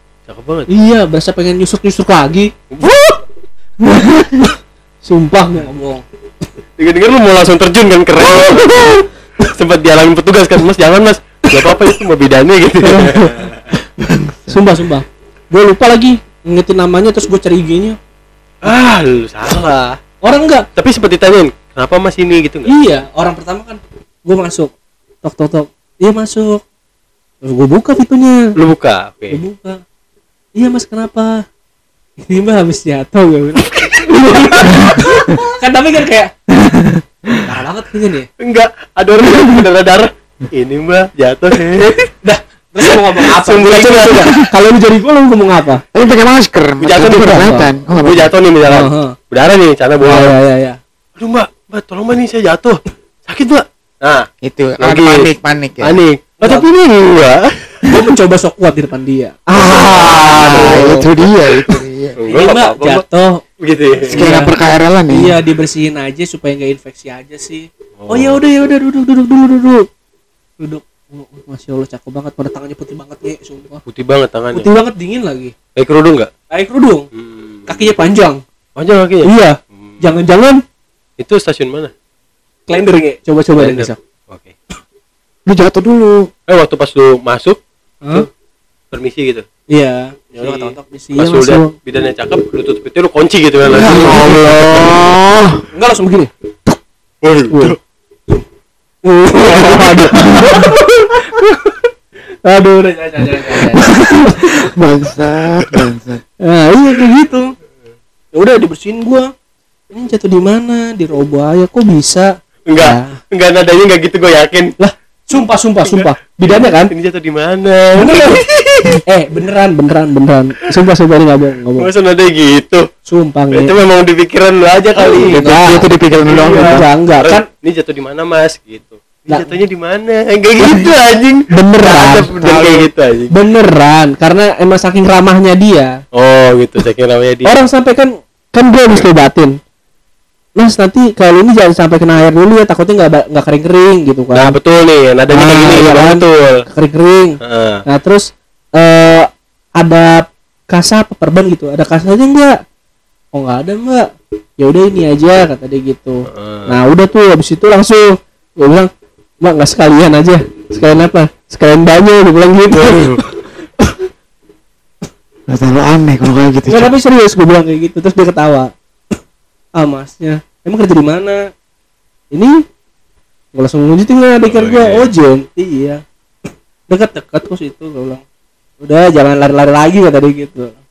Cakep banget. Iya, berasa pengen nyusuk-nyusuk lagi. Sumpah nggak ngomong. Dengar-dengar lu mau langsung terjun kan keren. Sempat dialami petugas kan, Mas jangan Mas. Gak apa-apa itu mau bidannya gitu. Sumpah, sumpah. Gue lupa lagi ngingetin namanya terus gue cari IG-nya. ah, lu salah. Orang enggak. Tapi sempat ditanyain, kenapa Mas ini gitu enggak? Iya, orang pertama kan gue masuk. Tok tok tok. Iya masuk. Terus gue buka pintunya. Lu buka. Oke. Gue buka. Iya mas kenapa? Ini mah habis jatuh gue bilang. kan tapi kan kayak Parah banget kayaknya nih. Enggak, ada orang yang berdarah-darah. Ini Mbak jatuh. Dah, terus mau ngomong apa? Sumber Coba, coba. Kalau lu jadi gue lu ngomong apa? Tapi pakai masker. Gua jatuh nih, kelihatan. Oh, Gue jatuh nih misalkan. Oh, oh. Berdarah nih, cara Oh, bolong. ya ya ya. Aduh Mbak, Mbak tolong Mbak nih saya jatuh. Sakit Mbak. Nah, Itu Lagi. panik, panik ya. panik. Oh, tapi ini enggak. Gue mencoba sok kuat di depan dia. Ah, itu dia, itu dia. Ini mbak Mbak. jatuh. Gitu ya. Skena Iya. perKRL-an nih. Iya dibersihin aja supaya nggak infeksi aja sih. Oh, ya udah ya udah duduk duduk dulu duduk. Duduk. Masya Allah cakep banget. Pada tangannya putih banget nih, sumpah. Putih banget tangannya. Putih banget dingin lagi. Kayak kerudung enggak? Kayak kerudung. Hmm. Kakinya panjang. Panjang kakinya. Iya. Hmm. Jangan-jangan Itu stasiun mana? klender nge. Coba-coba deh besok. Oke. Lu jatuh dulu. Eh waktu pas lu masuk Hah? permisi gitu. Iya. Ya udah kata-kata misi. Pas lu lu. bidannya cakep, lu tutup itu lu kunci gitu kan Ya. Allah. Enggak langsung begini. Waduh. Aduh. Aduh. Bangsat, bangsat. Nah, iya kayak gitu. Ya udah dibersihin gua. Ini jatuh di mana? Di Robaya kok bisa? Enggak, enggak nadanya enggak gitu gue yakin. Lah, sumpah sumpah sumpah. Bidannya kan? Ini jatuh di mana? Eh, beneran beneran beneran. Sumpah sumpah ini enggak bohong. Masa nadanya gitu? Sumpah Itu nih. memang di pikiran lu aja kali. Itu dia tuh dipikirin lu doang. Iya, enggak enggak kan Ini jatuh di mana, Mas? Gitu. Ini Lah. jatuhnya di mana? Enggak gitu anjing. beneran. Kayak gitu anjing. Beneran karena emang saking ramahnya dia. Oh, gitu. Saya kira namanya dia. Orang sampai kan kan gue habis diobatin. mas nanti kali ini jangan sampai kena air dulu ya takutnya nggak nggak kering kering gitu Nah, kan betul nih. Nadanya kayak Ah, gini, iya ya, kan? betul. kering kering Heeh. nah terus eh ada kasa apa perban gitu. Ada kasanya enggak oh nggak ada mbak ya udah ini aja kata dia gitu. Heeh. nah udah tuh habis itu langsung gue bilang mbak nggak sekalian aja. Sekalian apa? Sekalian banyak gue bilang gitu. Nggak terlalu aneh kalau kayak gitu. Nggak, tapi serius gue bilang kayak gitu. Terus dia ketawa. Ah masnya emang kerja di mana? Ini gue langsung lanjutin lah di Oh, kerja. iya. oh iya. Dekat-dekat kos itu gue bilang udah jangan lari-lari lagi kata dia gitu